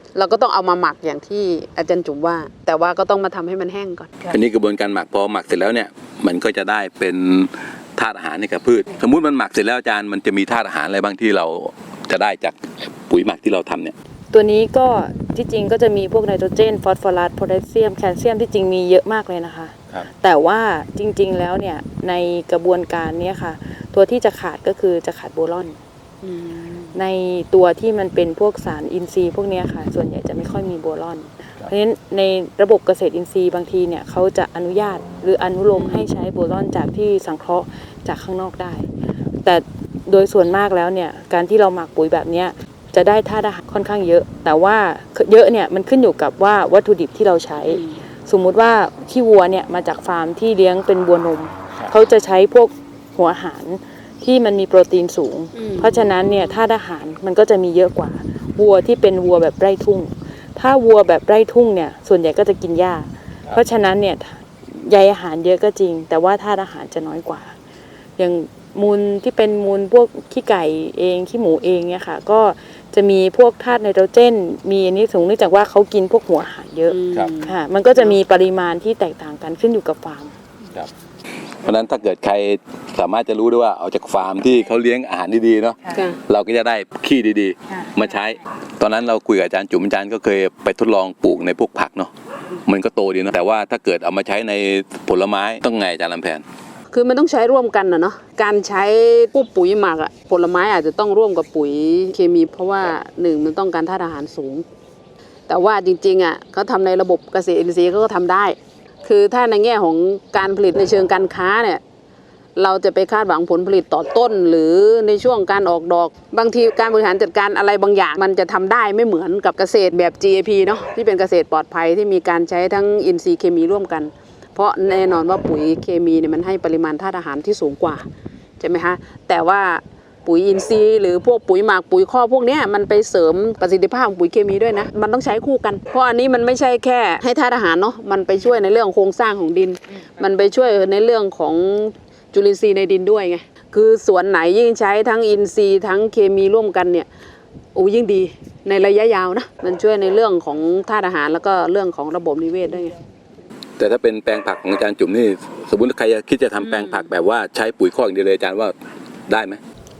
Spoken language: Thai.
เราก็ต้องเอามาหมักอย่างที่อาจารย์จุ๋มว่า แต่ว่าก็ต้องมาทำให้มันแห้งก่อนอันนี้กระบวนการหมักพอหมักเสร็จแล้วเนี่ยมันก็จะได้เป็นธาตุอาหารให้กับพืช สมมุติมันหมักเสร็จแล้วอาจารย์มันจะมีธาตุอาหารอะไรบ้างที่เราจะได้จากปุ๋ยหมักที่เราทำเนี่ย ตัวนี้ก็ที่จริงก็จะมีพวกไนโตรเจนฟอสฟอรัสโพแทสเซียมแคลเซียมที่จริงมีเยอะมากเลยนะคะ ครับ แต่ว่าจริงๆแล้วเนี่ยในกระบวนการเนี้ยค่ะ ตัวที่จะขาดก็คือจะขาดโบรอน ในตัวที่มันเป็นพวกสารอินทรีย์พวกเนี้ยค่ะ ส่วนใหญ่จะไม่ค่อยมีโบรอนเพราะฉะนั้นในระบบเกษตรอินทรีย์บางทีเนี่ยเขาจะอนุญาตหรืออนุโลมให้ใช้โบรอนจากที่สังเคราะห์จากข้างนอกได้ แต่โดยส่วนมากแล้วเนี่ยการที่เราหมักปุ๋ยแบบเนี้ย จะได้ธาตุอาหารค่อนข้างเยอะ แต่ว่าเยอะเนี่ยมันขึ้นอยู่กับว่าวัตถุดิบที่เราใช้ สมมุติว่าขี้วัวเนี่ยมาจากฟาร์มที่เลี้ยงเป็นวัวนม เขาจะใช้พวกหัวอาหารที่มันมีโปรตีนสูงอืมเพราะฉะนั้นเนี่ยธาตุอาหารมันก็จะมีเยอะกว่า วัวที่เป็นวัวแบบไร่ทุ่ง ถ้าวัวแบบไร่ทุ่งเนี่ยส่วนใหญ่ก็จะกินหญ้า เพราะฉะนั้นเนี่ยใยอาหารเยอะก็จริง แต่ว่าธาตุอาหารจะน้อยกว่า อย่างมูลที่เป็นมูลพวกขี้ไก่เองขี้หมูเองเนี่ยค่ะ ก็ จะมีพวกธาตุไนโตรเจน มีอันนี้สูงเนื่องจากว่าเขากินพวกหัวอาหารเยอะครับ ค่ะ มันก็จะมีปริมาณที่แตกต่างกันขึ้นอยู่กับฟาร์มเพราะฉะนั้นถ้าเกิดใครสามารถจะรู้ได้ว่าเอาจากฟาร์มที่เขาเลี้ยงอาหารดีๆเนาะค่ะ เราก็จะได้ขี้ดีค่ะๆมาใช้ ตอนนั้นเราคุยกับอาจารย์จุ๋มอาจารย์ก็เคยไปทดลองปลูกในพวกผักเนาะมันก็โตดีเนาะแต่ว่าถ้าเกิดเอามาใช้ในผลไม้ต้องไงอาจารย์ลำแพน คือมันต้องใช้ร่วมกันนะเนาะการใช้พวกปุ๋ยหมักอะผลไม้อาจจะต้องร่วมกับปุ๋ยเคมี เพราะว่าหนึ่งมันต้องการธาตุอาหารสูง แต่ว่าจริงๆอะเขาทำในระบบเกษตรอินทรีย์เขาก็ทำได้ คือถ้าในแง่ของการผลิตในเชิงการค้าเนี่ยเราจะไปคาดหวังผลผลิตต่อต้น หรือในช่วงการออกดอก บางทีการบริหารจัดการอะไรบางอย่าง มันจะทำได้ไม่เหมือนกับเกษตรแบบ GAP เนาะที่เป็นเกษตรปลอดภัยที่มีการใช้ทั้งอินทรีย์เคมีร่วมกัน เพราะแน่นอนว่าปุ๋ยเคมีเนี่ยมันให้ปริมาณธาตุอาหารที่สูงกว่าใช่ไหมคะแต่ว่าปุ๋ยอินทรีย์หรือพวกปุ๋ยหมักปุ๋ยข้อพวกนี้มันไปเสริมประสิทธิภาพของปุ๋ยเคมีด้วยนะ มันต้องใช้คู่กัน เพราะอันนี้มันไม่ใช่แค่ให้ธาตุอาหารเนาะมันไปช่วยในเรื่องโครงสร้างของดิน มันไปช่วยในเรื่องของจุลินทรีย์ในดินด้วยไงคือสวนไหนยิ่งใช้ทั้งอินทรีย์ทั้งเคมีร่วมกันเนี่ยโอ้ยิ่งดีในระยะยาวนะมันช่วยในเรื่องของธาตุอาหารแล้วก็เรื่องของระบบนิเวศด้วยไง แต่ถ้าเป็นแปลงผักของอาจารย์จุ๋มนี่ สมมติใครจะคิดจะทำแปลงผักแบบว่าใช้ปุ๋ยคอกอย่างเดียวเลยอาจารย์ว่าได้ไหม